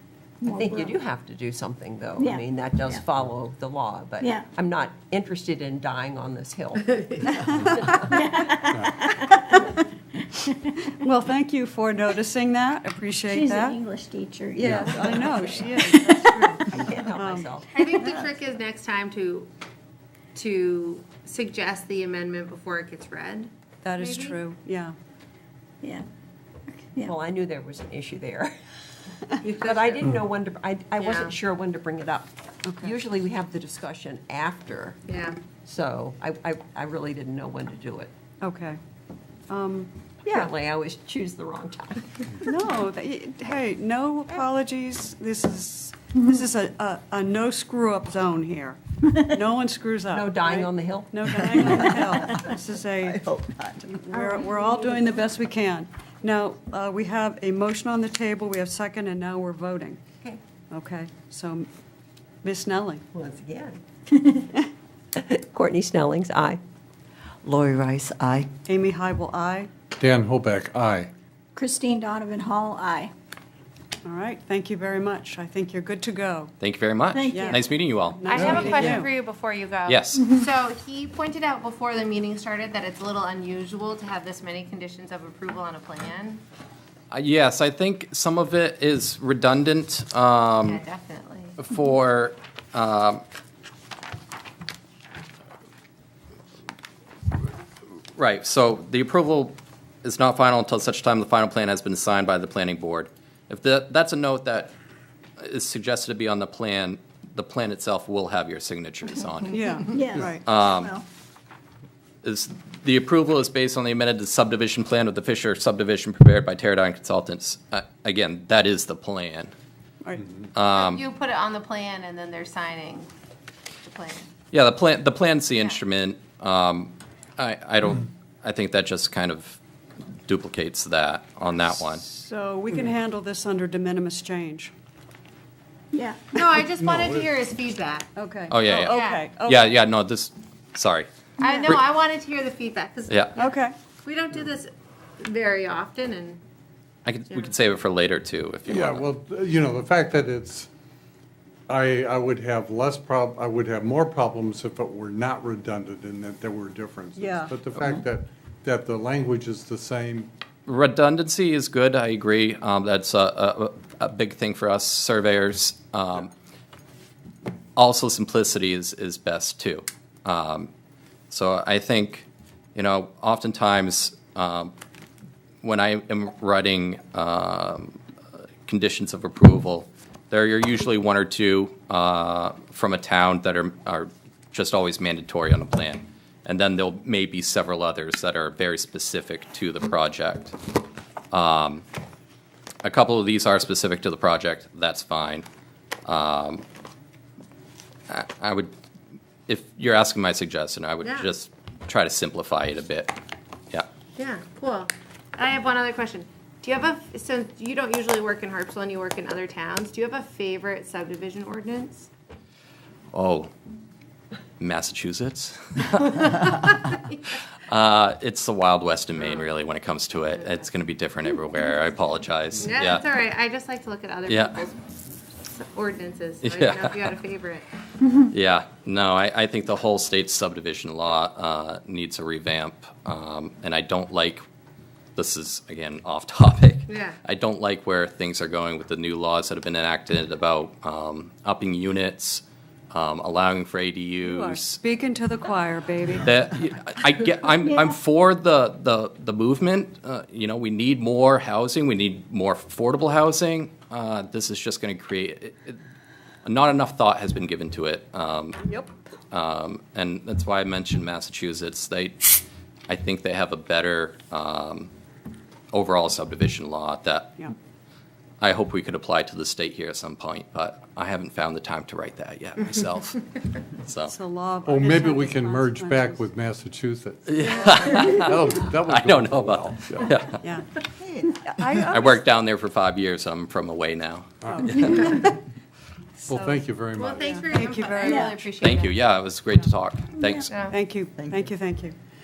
I more think you room. do have to do something, though. I Yeah. mean, that does Yeah. follow the law, but Yeah. I'm not interested in dying on this hill. Well, thank you for noticing that, appreciate She's an that. English teacher. you Yes, know. I know, she is. I can't Um, help myself. I think the trick is next time to, to suggest the amendment before it gets read. That is Maybe. true, yeah. Yeah. Yeah. Well, I knew there was an issue there. But I didn't know when to, I, I Yeah. wasn't sure when to bring it up. Okay. Usually we have the discussion after, Yeah. so I, I, I really didn't know when to do it. Okay. Um, Yeah, Apparently, I always choose the wrong time. no, th- hey, no apologies, this is, this is a, a, a no screw-up zone here. No one screws up. No dying right? on the hill? No dying on the hill. This is a, hope not. we're, we're all doing the best we can. Now, uh, we have a motion on the table, we have second, and now we're voting. Okay, Okay, so Ms. Nellie? once again. Courtney Snelling's aye. Lori Rice, aye. Amy Hybel, aye. Dan Hoback, aye. Christine Donovan Hall, aye. All right, thank you very much. I think you're good to go. Thank you very much. Thank you. Nice meeting you all. Nice I have meeting a you. question for you before you go. Yes. So he pointed out before the meeting started that it's a little unusual to have this many conditions of approval on a plan. Uh, Yes, I think some of it is redundant um, Yeah, definitely. for, um, right, so the approval is not final until such time the final plan has been signed by the planning board. If the, that's a note that is suggested to be on the plan, the plan itself will have your signatures on it. Yeah, Yes. right. Well, is, the approval is based on the amended subdivision plan of the Fisher subdivision prepared by Teradyne Consultants. Uh, Again, that is the plan. All right. um, You put it on the plan and then they're signing the plan. Yeah, the plan, the plan's the instrument. Um, I, I don't, I think that just kind of duplicates that on that one. So we can Mm-hmm. handle this under de minimis change. Yeah. No, I just wanted to hear his feedback. Okay. Oh, yeah, yeah. Okay, Yeah, okay. yeah, no, this, sorry. I know, I wanted to hear the feedback because Yeah, Okay, we don't do this very often and. I could, we could save it for later too, if you Yeah, want. well, you know, the fact that it's, I, I would have less prob, I would have more problems if it were not redundant and that there were differences. Yeah. But the fact that, that the language is the same, Redundancy is good, I agree. Um, That's a, a, a big thing for us surveyors. Um, Also, simplicity is, is best, too. Um, So I think, you know, oftentimes, um, when I am writing um, conditions of approval, there are usually one or two uh, from a town that are, are just always mandatory on a plan. And then there'll maybe several others that are very specific to the project. Um, A couple of these are specific to the project, that's fine. Um, I I would, if you're asking my suggestion, I would Yeah. just try to simplify it a bit. Yeah. Yeah, cool. I have one other question. Do you have a, since you don't usually work in Harpswell and you work in other towns, do you have a favorite subdivision ordinance? Oh, Massachusetts? uh, it's the Wild West in Oh. Maine, really, when it comes to it. It's going to be different everywhere. I apologize. Yeah, that's all right. I just like to look at other Yeah. people's ordinances. So I didn't know if you had a favorite. Yeah. No, I, I think the whole state subdivision law uh, needs a revamp. Um, and I don't like, this is, again, off topic. Yeah. I don't like where things are going with the new laws that have been enacted about um, upping units, um, allowing for ADUs. you are speaking to the choir, baby. That I get, I'm I'm for the the the movement. Uh, you know, we need more housing. We need more affordable housing. Uh, this is just going to create. It, it, not enough thought has been given to it, um, Yep. um, and that's why I mentioned Massachusetts. They, I think they have a better um, overall subdivision law that Yeah, I hope we could apply to the state here at some point. But I haven't found the time to write that yet myself. so it's a law of. oh, maybe we unintended can merge back consequences. with Massachusetts. That'll- that would I go don't know well. about. Yeah. I worked down there for five years. I'm from away now. Well, thank you very much. Well, thanks for your Thank you input. I very really much. appreciate it. Thank you. Yeah, it was great to talk. Thanks. Yeah. Thank you, thank you, thank you.